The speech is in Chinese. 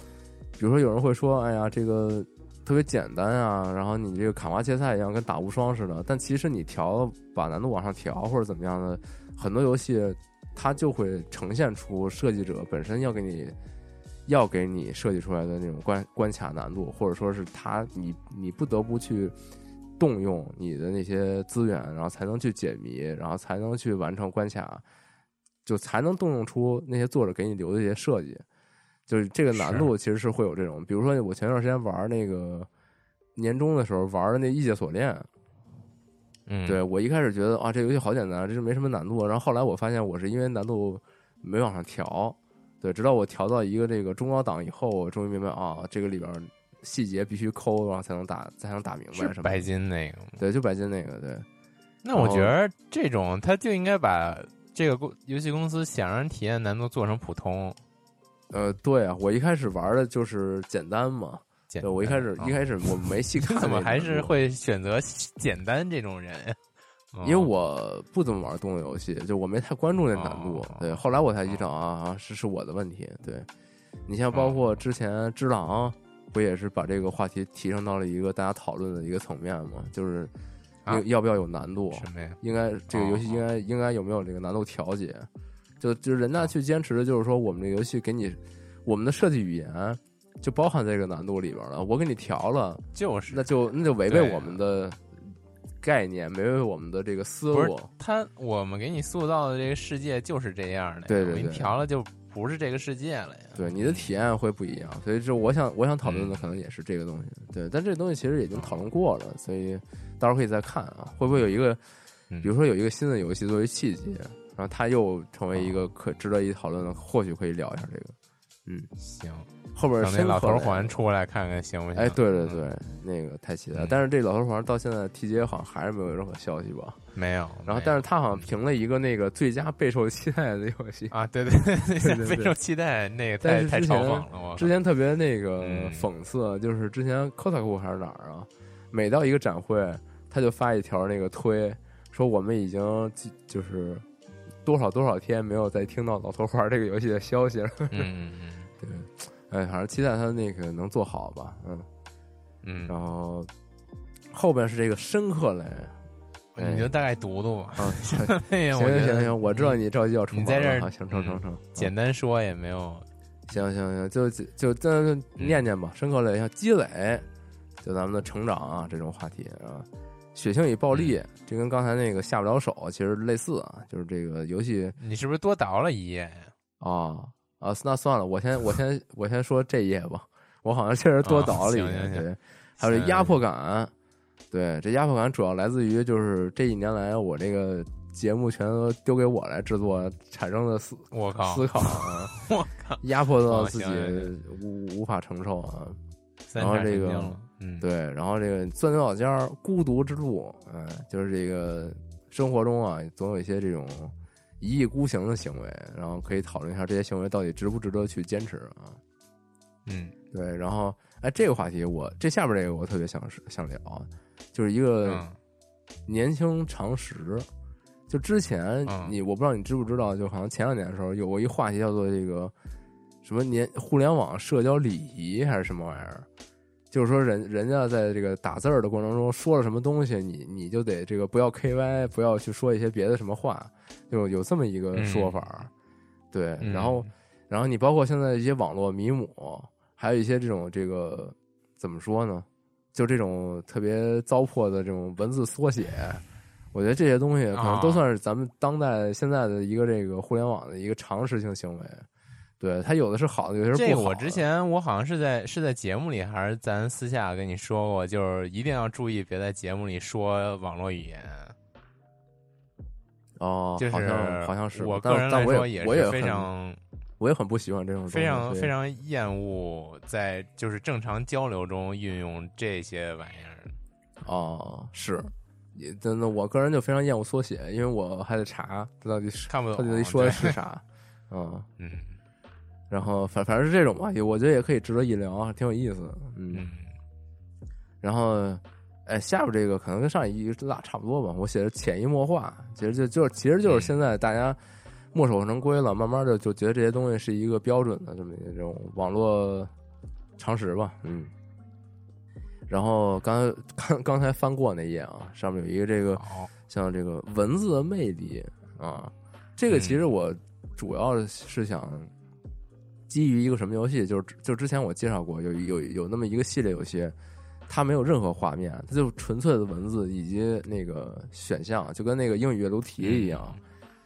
比如说有人会说，哎呀，这个特别简单啊，然后你这个砍瓜切菜一样，跟打无双似的。但其实你调把难度往上调或者怎么样的，很多游戏它就会呈现出设计者本身要给你要给你设计出来的那种关关卡难度，或者说是它你你不得不去动用你的那些资源，然后才能去解谜，然后才能去完成关卡，就才能动用出那些作者给你留的一些设计。就是这个难度其实是会有这种，比如说我前段时间玩那个年终的时候玩的那《异界锁链》，嗯，对我一开始觉得啊，这游戏好简单，这是没什么难度。然后后来我发现我是因为难度没往上调，对，直到我调到一个这个中高档以后，我终于明白啊，这个里边儿细节必须抠，然后才能打才能打明白是什么白的。金那个吗？对，就白金那个，对，那我然后觉得这种他就应该把这个公游戏公司想让人体验难度做成普通。呃，对啊，我一开始玩的就是简单嘛，简对我一开始、单一开始我没细看啊那 怎么个还难是度会选择简单这种人呀？啊哦因为我不怎么玩动作游戏，就我没太关注那难度。哦对，后来我才意识到啊，啊是是我的问题。对，你像包括之前《只狼》，不也是把这个话题提升到了一个大家讨论的一个层面吗？就是啊要要不要有难度哦？什么呀？应该这个游戏哦应该应该有没有这个难度调节？就就人家哦去坚持的就是说，我们这个游戏给你我们的设计语言就包含在这个难度里边了，我给你调了，就是那就那就违背对我们的概念，违背我们的这个思不是路。他，我们给你塑造的这个世界就是这样的呀，对对我给你对调了就不是这个世界了呀。对你的体验会不一样，所以这我想我想讨嗯论的可能也是这个东西，对，但这个东西其实已经讨论过了，所以到时候可以再看啊，会不会有一个，嗯比如说有一个新的游戏作为契机，然后它又成为一个可值得一讨论的，或许可以聊一下这个行，后边等那深老刻头的环出来看看行不行？哎，对对对，那个太期待了，嗯但是这老头环到现在 TGA 好像还是没有任何消息吧，没有。然没后有但是他好像评了一个那个最佳备受期待的游戏，啊，对对对，对对备受期待，那个但太是太嘲之前讽了。我靠之前特别那个啊嗯讽刺，就是之前科萨库还是哪儿啊，每到一个展会，他就发一条那个推，说我们已经记就是多少多少天没有再听到老头环这个游戏的消息了。 嗯嗯嗯，哎，反正期待他那个能做好吧，嗯。 嗯，然后后边是这个深刻类哎你就大概读读 吧。 啊，行行哎呀，我行觉行得行，我知道你着急要出你门在这儿嗯了，好行成成成，简单说也没有，行行行，就就就嗯念念吧，深刻了一下积累，就咱们的成长啊这种话题啊，血腥与暴力，嗯这跟刚才那个下不了手其实类似啊，就是这个游戏你是不是多倒了一页呀？啊啊，那算了，我先我先我先说这一页吧，我好像确实多啊倒了一行页，行行对，还有这行压迫感，对，这压迫感主要来自于就是这一年来我这个节目全都丢给我来制作产生的思我靠，思考啊， 我靠，压迫到啊嗯自己行行无无法承受啊。三然后下这神个经了，嗯，对，然后这个钻牛角尖儿、孤独之路，嗯、就是这个生活中啊，总有一些这种一意孤行的行为，然后可以讨论一下这些行为到底值不值得去坚持啊。嗯对，然后哎，这个话题我这下边这个我特别想想聊，啊就是一个嗯年轻常识。就之前嗯你，我不知道你知不知道，就好像前两年的时候有过一话题叫做这个什么年互联网社交礼仪还是什么玩意儿，就是说人人家在这个打字儿的过程中说了什么东西，你你就得这个不要 KY，不要去说一些别的什么话，就有这么一个说法儿。对，嗯然后然后你包括现在一些网络迷母，还有一些这种这个怎么说呢？就这种特别糟粕的这种文字缩写，我觉得这些东西可能都啊算是咱们当代现在的一个这个互联网的一个常识性行为。对，它有的是好的，有的是这不个好的。我之前我好像是在是在节目里还是咱私下跟你说过，就是一定要注意别在节目里说网络语言。哦，就是啊好像好像是，我但个人来但我说也我也是非很常我也很不喜欢这种东西非常所以非常厌恶在就是正常交流中运用这些玩意儿。哦是。也真的，我个人就非常厌恶缩写，因为我还得查这到底是看不懂到底一说的哦对 是啥，嗯，嗯然后反反正是这种吧，也我觉得也可以值得一聊，啊，挺有意思的。嗯，嗯然后，哎，下边这个可能跟上一个拉差不多吧。我写的潜移默化，其实就就是其实就是现在大家墨守成规了，慢慢的就觉得这些东西是一个标准的这么一种网络常识吧。嗯。然后刚才刚刚才翻过那页啊，上面有一个这个嗯好，像这个文字的魅力啊，这个其实我主要是想基于一个什么游戏，就是就之前我介绍过有有有那么一个系列游戏，它没有任何画面，它就纯粹的文字以及那个选项，就跟那个英语阅读题一样。